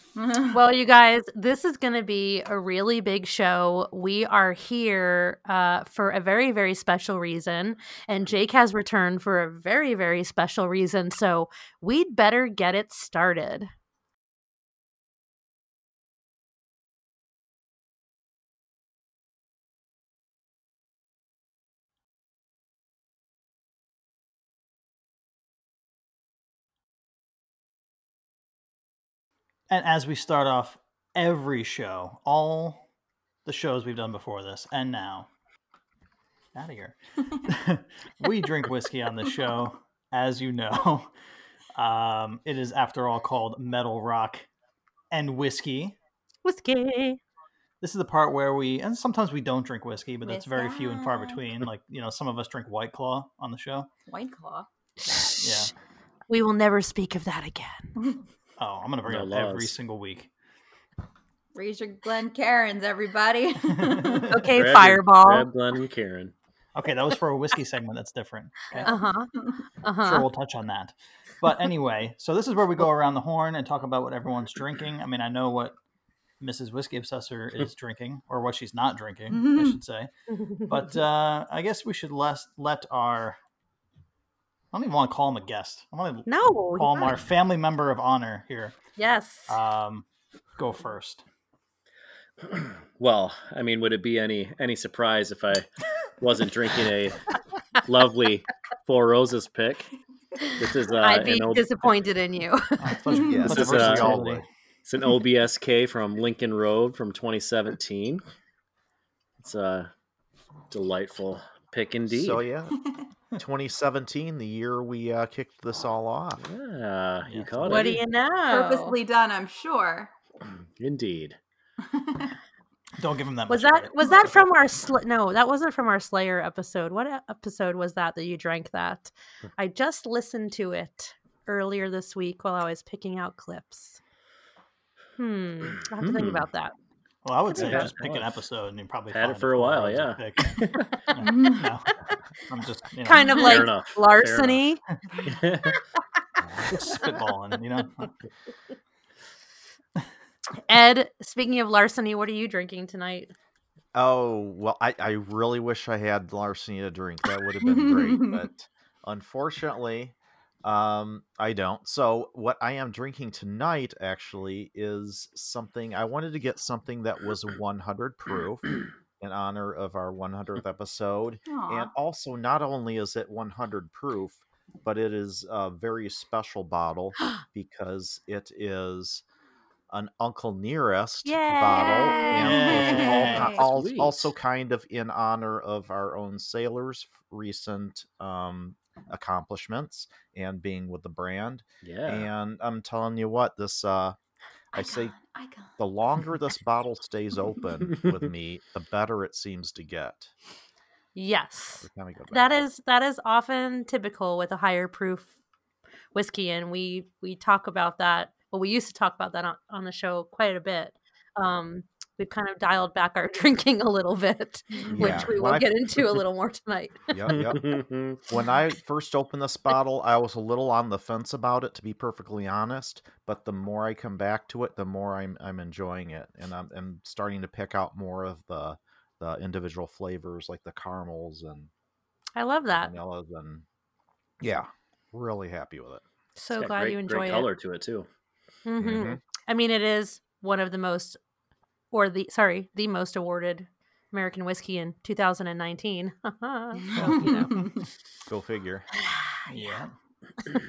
Well, you guys, this is going to be a really big show. We are here uh, for a very, very special reason. And Jake has returned for a very, very special reason. So we'd better get it started. and as we start off every show, all the shows we've done before this and now, out of here, we drink whiskey on this show, as you know. Um, it is, after all, called Metal Rock and Whiskey. Whiskey. this is the part where we and sometimes we don't drink whiskey but that's very few and far Whiskey. between like you know some of us drink white claw on the show White claw. yeah We will never speak of that again. oh i'm gonna bring No it up every laws. single week Raise your Glen Cairns, everybody. Okay, Grab your- Fireball. Grab Glenn and Karen. okay that was for a whiskey segment that's different okay? Uh huh. Uh sure huh. we'll touch on that but anyway so this is where we go around the horn and talk about what everyone's drinking i mean i know what mrs whiskey obsessor is drinking or what she's not drinking i Mhm. should say but uh, i guess we should let, let our i don't even want to call him a guest i want to No. Palm, our family member of honor here, Yes. um, go first. Well, I mean, would it be any any surprise if I wasn't drinking a lovely Four Roses pick? This is uh, I'd be an, OB- disappointed in you. Let's- Yes, let's this is, diversity uh, all the way. it's an OBSK from Lincoln Road from 2017. It's a delightful pick indeed. So yeah, 2017, the year we uh, kicked this all off. yeah, you Yeah. caught what do it. you know? Purposely done, I'm sure. Indeed. Don't give him that. Was much that credit. was that from our sl- no? That wasn't from our Slayer episode. What e- episode was that that you drank that? I just listened to it earlier this week while I was picking out clips. Hmm, I have to think Hmm. about that. Well, I would say Yeah. just pick an episode and you probably Had it find for a four while, hours of yeah. pick. no, no. I'm just you know, Kind of Fair like enough, fair larceny. enough. spitballing, you know. Ed, speaking of larceny, what are you drinking tonight? Oh well, I, I really wish I had larceny to drink. That would have been great, but unfortunately, um, I don't. So what I am drinking tonight actually is something I wanted to get something that was 100 proof in honor of our 100th episode, and Aw. also not only is it 100 proof, but it is a very special bottle because it is an Uncle Nearest bottle. And it's all, Yeah. Yay. al- Sweet. also kind of in honor of our own sailors' recent um, accomplishments and being with the brand. Yeah. And I'm telling you what, this uh, I say icon. the longer this bottle stays open with me, the better it seems to get. Yes. Every time I go back. That is that is often typical with a higher proof whiskey and we we talk about that well we used to talk about that on, on the show quite a bit. Um we've kind of dialed back our drinking a little bit, Yeah. which we will When I- get into a little more tonight. Yep, yep. when I first opened this bottle, I was a little on the fence about it, to be perfectly honest. But the more I come back to it, the more I'm I'm enjoying it, and I'm, I'm starting to pick out more of the the individual flavors, like the caramels and I love that. vanillas, and yeah, really happy with it. So Got glad great, you great enjoy color Mm-hmm. it. to it too. hmm Mhm. I mean, it is one of the most, or the sorry, the most awarded American whiskey in 2019. so, you know. Go figure. yeah.